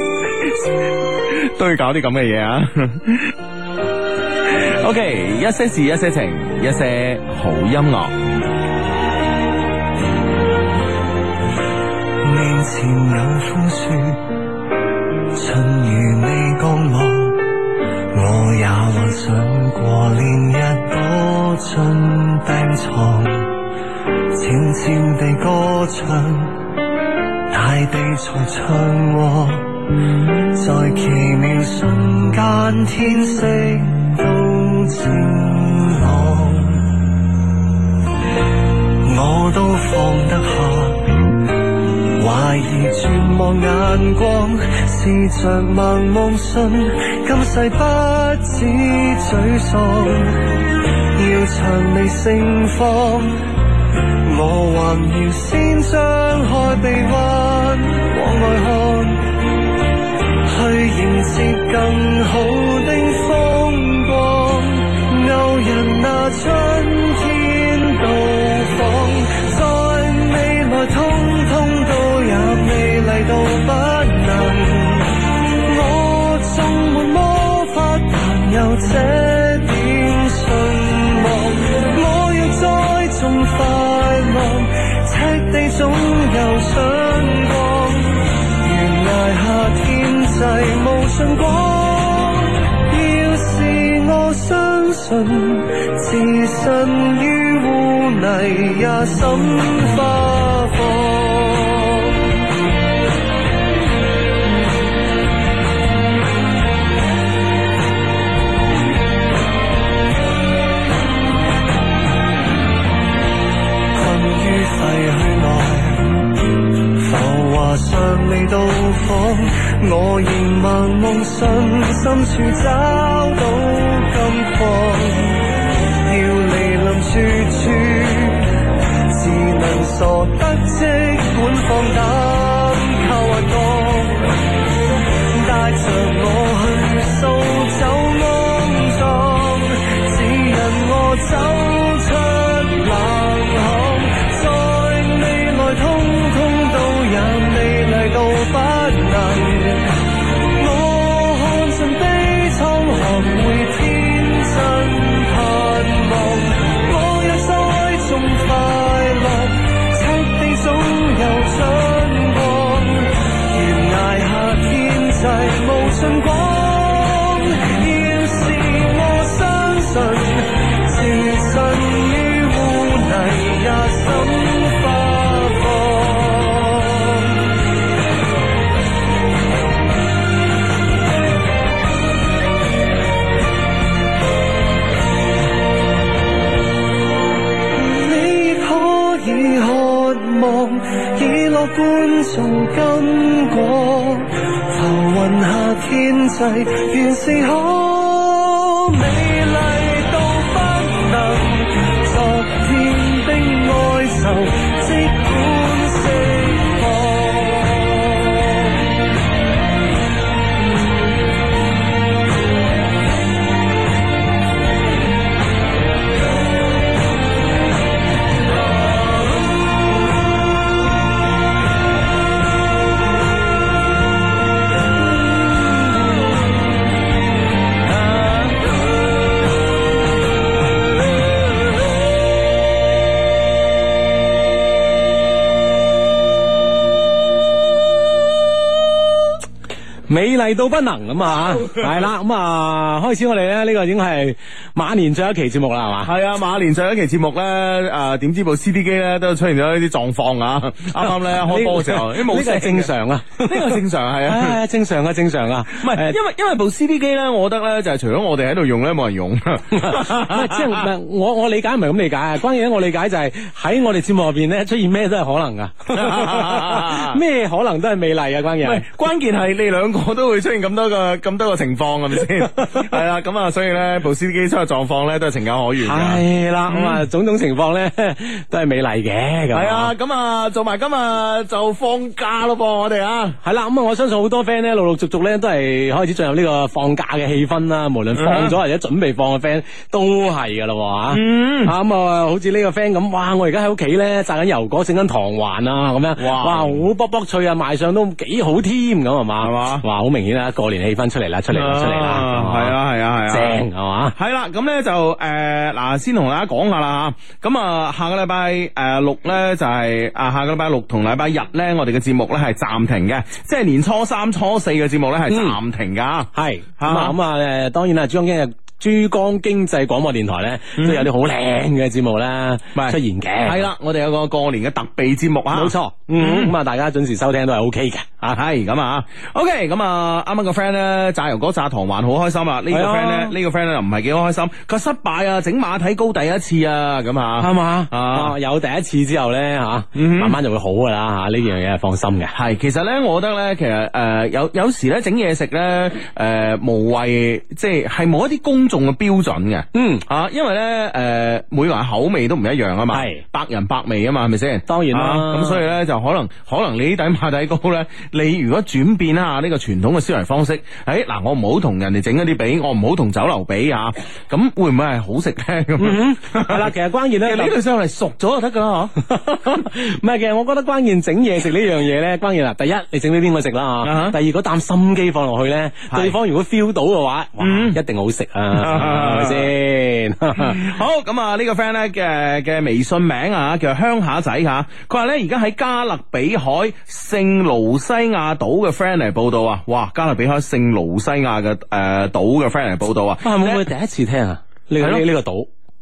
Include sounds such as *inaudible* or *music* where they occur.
都要搞啲咁嘅嘢啊！OK，一些事，一些情，一些好音樂。面前有枯樹，春如未降落，我也幻想過連日躲進病床，悄悄地歌唱，大地在唱和。在奇妙瞬間，天色都晴朗，我都放得下。懷疑絕望眼光，試着盲目信，今世不止沮喪，要長未盛放，我還要先張開臂彎，往外看。去迎接更好的風光，勾人那春天到訪，在未來通通都也美麗到不能。我縱沒魔法，但有這點信望，我若栽種快樂，赤地總有想過。埋下天際無盡光，要是我相信，置身於污泥也心花放。尚未到訪，我仍盲夢信，深處找到金礦。要嚟臨處處，只能傻得即管放膽靠下降，帶着我去掃走骯髒，指引我走出冷巷，在未來通通都。也美麗到不能，我看盡悲愴，學會天真盼望。我若栽種快樂，赤地總有春光。懸崖下天際無盡光，要是我相信，置身於污泥也心。以樂觀做根果，浮雲下天際，原是可美麗到不能。昨天的哀愁，即管釋放。美麗到不能咁 *laughs* 啊，係啦，咁啊，開始我哋咧呢個已經係馬年最後一期節目啦，係嘛？係啊，馬年上一期節目咧，誒、呃、點知部 CD 機咧都出現咗呢啲狀況啊！啱啱咧開波嘅時候， *laughs* 呢個係正 *laughs* 常啊，呢個正常係 *laughs* 啊。唉，正常啊，正常啊，唔係，因為因為部 CD 機咧，我覺得咧就係除咗我哋喺度用咧，冇人用。 *laughs* 啊唔係即係唔係我我理解唔係咁理解啊，關鍵咧我理解就係喺我哋節目入邊咧 *laughs* 出現咩都係可能噶，咩可能都係美麗啊，關鍵關鍵係你兩。個都會出現咁多個咁多個情況，係咪 *laughs* 先？係啦，咁啊，所以咧，部司機出嘅狀況咧都係情有可原嘅。係啦，咁啊，種種情況咧都係美麗嘅，嗯咁係啊，，咁啊，做埋今日就放假咯噃，我哋啊。係啦，咁啊，我相信好多 friend 咧，陸陸續續咧都係開始進入呢個放假嘅氣氛啦，無論放咗或者準備放嘅 friend 都係噶啦喎，吓。嗯，啊咁啊，好似呢個 friend 咁，哇！我而家喺屋企咧摘緊油果，整緊糖環啊，咁樣，哇哇，好卜卜脆啊，賣相都幾好添，咁係嘛，係嘛啊哇，好明顯啊，過年氣氛出嚟啦，出嚟啦，出嚟啦，係啊，係啊，係啊，正係嘛，系啦，咁咧就诶嗱、先同大家講下啦吓，咁啊下個禮拜诶六咧就係啊下個禮拜六同禮拜日咧，我哋嘅節目咧係暫停嘅，即係年初三、初四嘅節目咧係嗯暫停噶。係咁啊啊，咁啊，誒，當然啦，珠江經濟珠江經濟廣播電台咧，都有啲好靚嘅節目啦，咪出現嘅，嗯係，啦，我哋有個過年嘅特備節目啊，哎冇錯，嗯，咁啊，大家準時收聽都係 O K 嘅，啊，係咁啊，OK，咁啊，啱啱個 friend 咧炸油果炸糖環好開心啦，呢、個係啊 friend 咧呢個 friend 咧唔係幾開心，佢失敗啊，整馬蹄糕第一次啊，咁啊，嘛啊啊，有第一次之後咧吓，嗯慢慢就會好噶啦吓，呢樣嘢係放心嘅。系，其實咧，我覺得咧，其實诶、呃有有时咧整嘢食咧，诶、無謂即係係冇一啲公眾嘅標準嘅。嗯啊，因為咧，诶、每個人口味都唔一樣啊嘛，係百人百味啊嘛，係咪先？當然啦啊咁、所以咧就可能可能你呢底馬底糕咧，你如果轉變一下呢個傳統嘅思維方式，诶、嗱，我唔好同人哋整一啲比，我唔好同酒樓比啊，咁會唔會係好食咧？咁嗯，系啦，其實關鍵其咧 *laughs* 實呢就對上嚟熟咗就得噶啦，嗬。 *laughs* 唔係，其實我覺得關鍵整嘢食呢樣嘢咧，關鍵啦，第一你整俾邊個食啦啊哈吓，第二嗰啖心機放落去咧，係對方如果 feel 到嘅話，哇，嗯一定好食 *laughs* 啊，係咪先？好咁啊！呢個 friend 咧嘅嘅微信名啊，叫鄉下仔吓。佢話咧而家喺加勒比海聖盧西亞島嘅 friend 嚟報道啊！哇，加勒比海聖盧西亞嘅誒島嘅 friend 嚟報道啊！ *laughs* 啊，會唔會第一次聽啊？呢個係咯呢呢個島